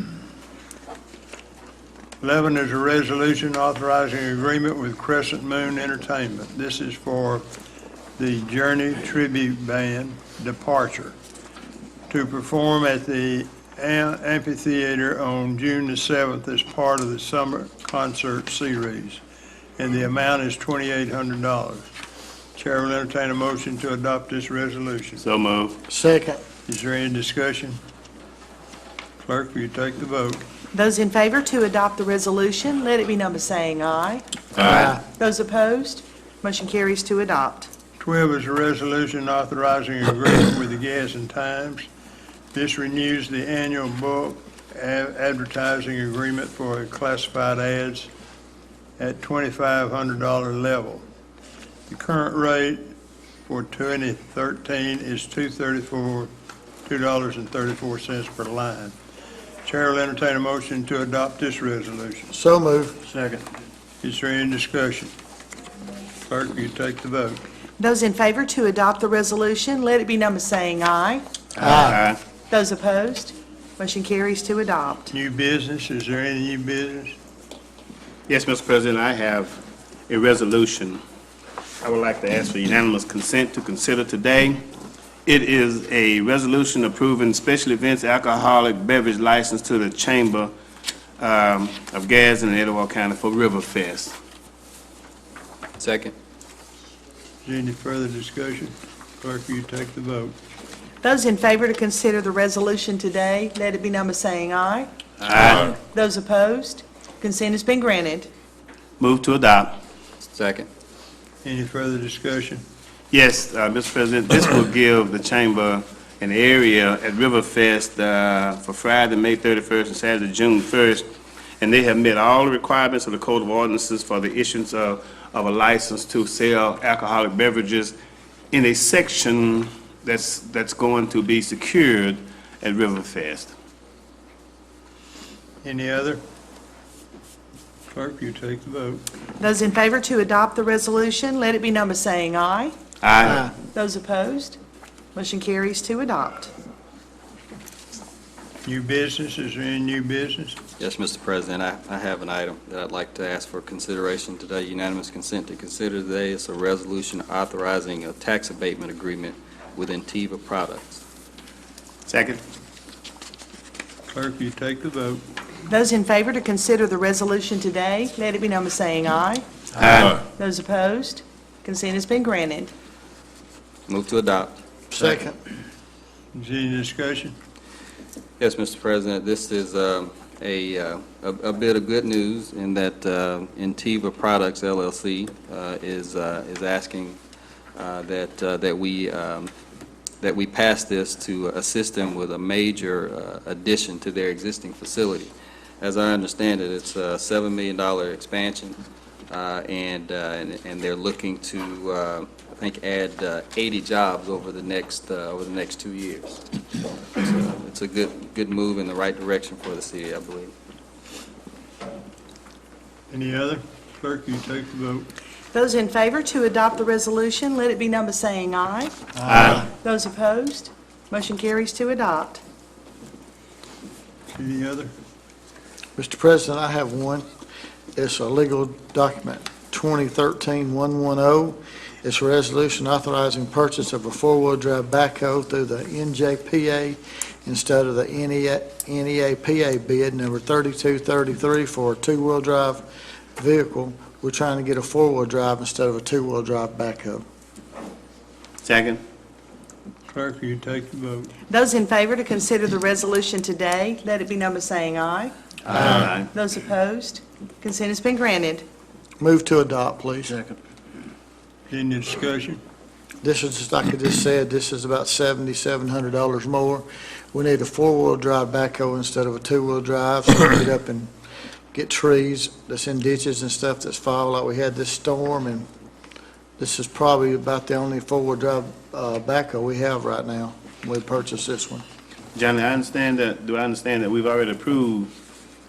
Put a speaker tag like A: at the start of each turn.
A: 11 is a resolution authorizing agreement with Crescent Moon Entertainment. This is for the Journey Tribute Band Departure to perform at the am- amphitheater on June the 7th as part of the summer concert series, and the amount is $2,800. Chair will entertain a motion to adopt this resolution.
B: So move.
C: Second.
A: Is there any discussion? Clerk, will you take the vote?
D: Those in favor to adopt the resolution, let it be number saying aye.
C: Aye.
D: Those opposed, motion carries to adopt.
A: 12 is a resolution authorizing agreement with the Gas and Times. This renews the annual bulk a- advertising agreement for classified ads at $2,500 level. The current rate for 2013 is 234 $2.34 per line. Chair will entertain a motion to adopt this resolution.
C: So move.
A: Second. Is there any discussion? Clerk, will you take the vote?
D: Those in favor to adopt the resolution, let it be number saying aye.
B: Aye.
D: Those opposed, motion carries to adopt.
A: New business, is there any new business?
B: Yes, Mr. President, I have a resolution I would like to ask for unanimous consent to consider today. It is a resolution approving special events alcoholic beverage license to the Chamber um, of Gas in Etowah County for River Fest.
E: Second.
A: Is there any further discussion? Clerk, will you take the vote?
D: Those in favor to consider the resolution today, let it be number saying aye.
B: Aye.
D: Those opposed, consent has been granted.
B: Move to adopt.
E: Second.
A: Any further discussion?
B: Yes, uh, Mr. President, this will give the chamber an area at Riverfest uh, for Friday, May 31st, and Saturday, June 1st, and they have met all the requirements of the Code of Ordinances for the issuance of of a license to sell alcoholic beverages in a section that's that's going to be secured at Riverfest.
A: Any other? Clerk, will you take the vote?
D: Those in favor to adopt the resolution, let it be number saying aye.
B: Aye.
D: Those opposed, motion carries to adopt.
A: New business, is there any new business?
E: Yes, Mr. President, I I have an item that I'd like to ask for consideration today, unanimous consent to consider today. It's a resolution authorizing a tax abatement agreement with Intiva Products.
B: Second?
A: Clerk, will you take the vote?
D: Those in favor to consider the resolution today, let it be number saying aye.
B: Aye.
D: Those opposed, consent has been granted.
E: Move to adopt.
C: Second.
A: Is there any discussion?
E: Yes, Mr. President, this is um, a uh, a a bit of good news in that uh, Intiva Products LLC uh, is uh, is asking uh, that uh, that we um, that we pass this to assist them with a major uh, addition to their existing facility. As I understand it, it's a $7 million expansion, uh, and uh, and and they're looking to, uh, I think, add uh, 80 jobs over the next, uh, over the next two years. So It's a good, good move in the right direction for the city, I believe.
A: Any other? Clerk, will you take the vote?
D: Those in favor to adopt the resolution, let it be number saying aye.
B: Aye.
D: Those opposed, motion carries to adopt.
A: Any other?
C: Mr. President, I have one. It's a legal document, 2013-110. oh. It's a resolution authorizing purchase of a four-wheel-drive backhoe through the NJPA instead of the E NEA NEAPA bid number 3233 for a two-wheel-drive vehicle. We're trying to get a four-wheel-drive instead of a two-wheel-drive backhoe.
B: Second?
A: Clerk, will you take the vote?
D: Those in favor to consider the resolution today, let it be number saying aye.
B: Aye.
D: Those opposed, consent has been granted.
C: Move to adopt, please.
A: Any discussion?
C: This is, just like I just said, this is about seventy-seven hundred dollars more. We need a four-wheel drive backhoe instead of a two-wheel drive, so we can get up and get trees that's in ditches and stuff that's fall, like we had this storm, and this is probably about the only four-wheel drive, uh, backhoe we have right now. We purchased this one.
B: Johnny, I understand that, do I understand that we've already approved